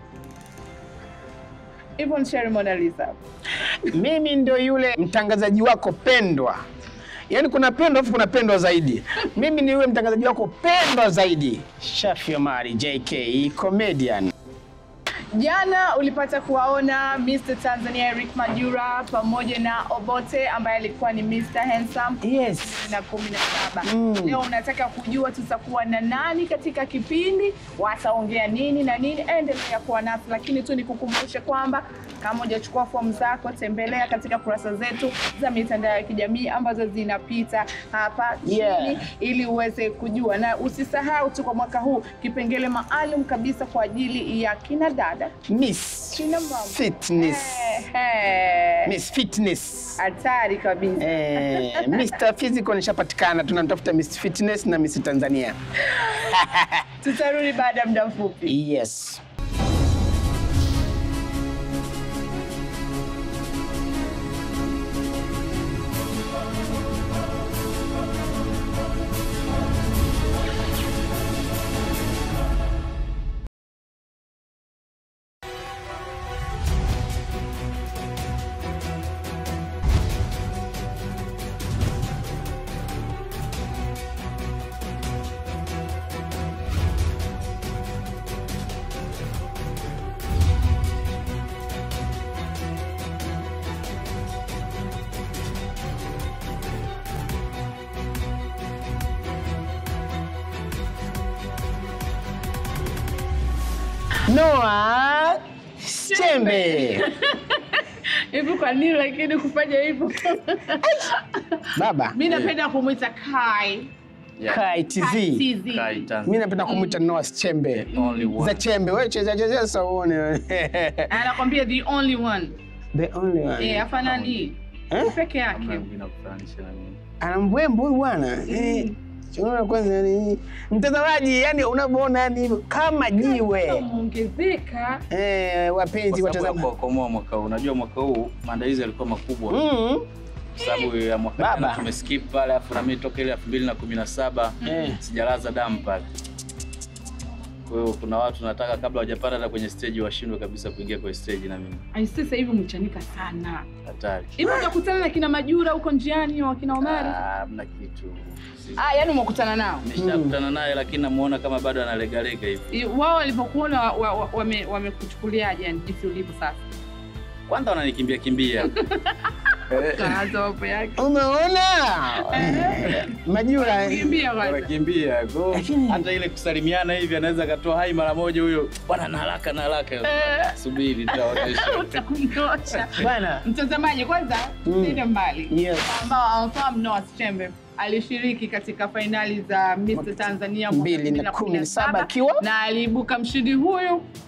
Yvonne Sherry Mona Lisa. Mimi ndio yule mtangazaji wako pendwa. Yaani kuna pendwa afu kuna pendwa zaidi. Mimi ni yule mtangazaji wako pendwa zaidi. Shafi Omari JK comedian. Jana ulipata kuwaona Mr. Tanzania Eric Majura pamoja na Obote ambaye alikuwa ni Mr. Handsome Yes. na kumi na saba. Mm. Leo unataka kujua tutakuwa na nani katika kipindi, wataongea nini na nini, endelea kuwa nasi, lakini tu nikukumbushe kwamba kama hujachukua fomu zako, tembelea katika kurasa zetu za mitandao ya kijamii ambazo zinapita hapa chini Yeah. ili uweze kujua, na usisahau tu kwa mwaka huu kipengele maalum kabisa kwa ajili ya kina dada Miss Kina mama. Fitness. Ehe. Miss Fitness. hatari kabisa. Eh, Mr. Physical nishapatikana, tunamtafuta Miss Fitness na Miss Tanzania. Tutarudi baada ya muda mfupi. Yes. Noah Chembe. Hivi kwa nini lakini kufanya hivyo? Baba. Mimi napenda kumwita Kai. Kai TZ. Mimi napenda kumwita noa Chembe. Za Chembe. Wewe cheza cheza sasa uone. Anakwambia the only one. The only one. Eh, afanani Eh? peke yake. Hamna mwingine wa kufananisha na mimi. ana mbwembo bwana eh, unaona kwanza yani mtazamaji yani unavyoona yani kama jiwe ongezeka. eh, wapenzi Kwa sababu ya watazama kuwakomoa mwaka huu. Unajua mwaka huu maandalizi yalikuwa makubwa mm. -hmm. sababu ya mwaka Baba. jana tumeskip pale, afu na mimi toka ile 2017 mm -hmm. sijalaza damu pale. Kwa hiyo kuna watu nataka kabla hawajapanda hata kwenye stage washindwe kabisa kuingia kwenye stage na mimi. Ai, sasa hivi umechanika sana. Hatari. Hivi utakutana na kina Majura huko njiani au kina Omari? Ah, mna kitu. Ah, yani umekutana nao. Nimeshakutana naye lakini namuona kama bado analegalega hivi. Wao walipokuona wa- wa- wame- wamekuchukuliaje yani jinsi ulivyo sasa? Kwanza wananikimbia kimbia. Eh, Kaanza mambo yake. umeona majura Kimbia kwanza. wanakimbia Kwa Lakini- hata ile kusalimiana hivi anaweza akatoa hai mara moja huyo bwana na haraka na haraka Eh. subiri nitaonyesha Utakunyosha. bwana Mtazamaji, kwanza Mm. mbali, yes ambao hawafahamu Noah Chembe alishiriki katika fainali za Mr Tanzania mwaka Mbili na kumi na saba 2017 akiwa? na aliibuka mshindi huyu,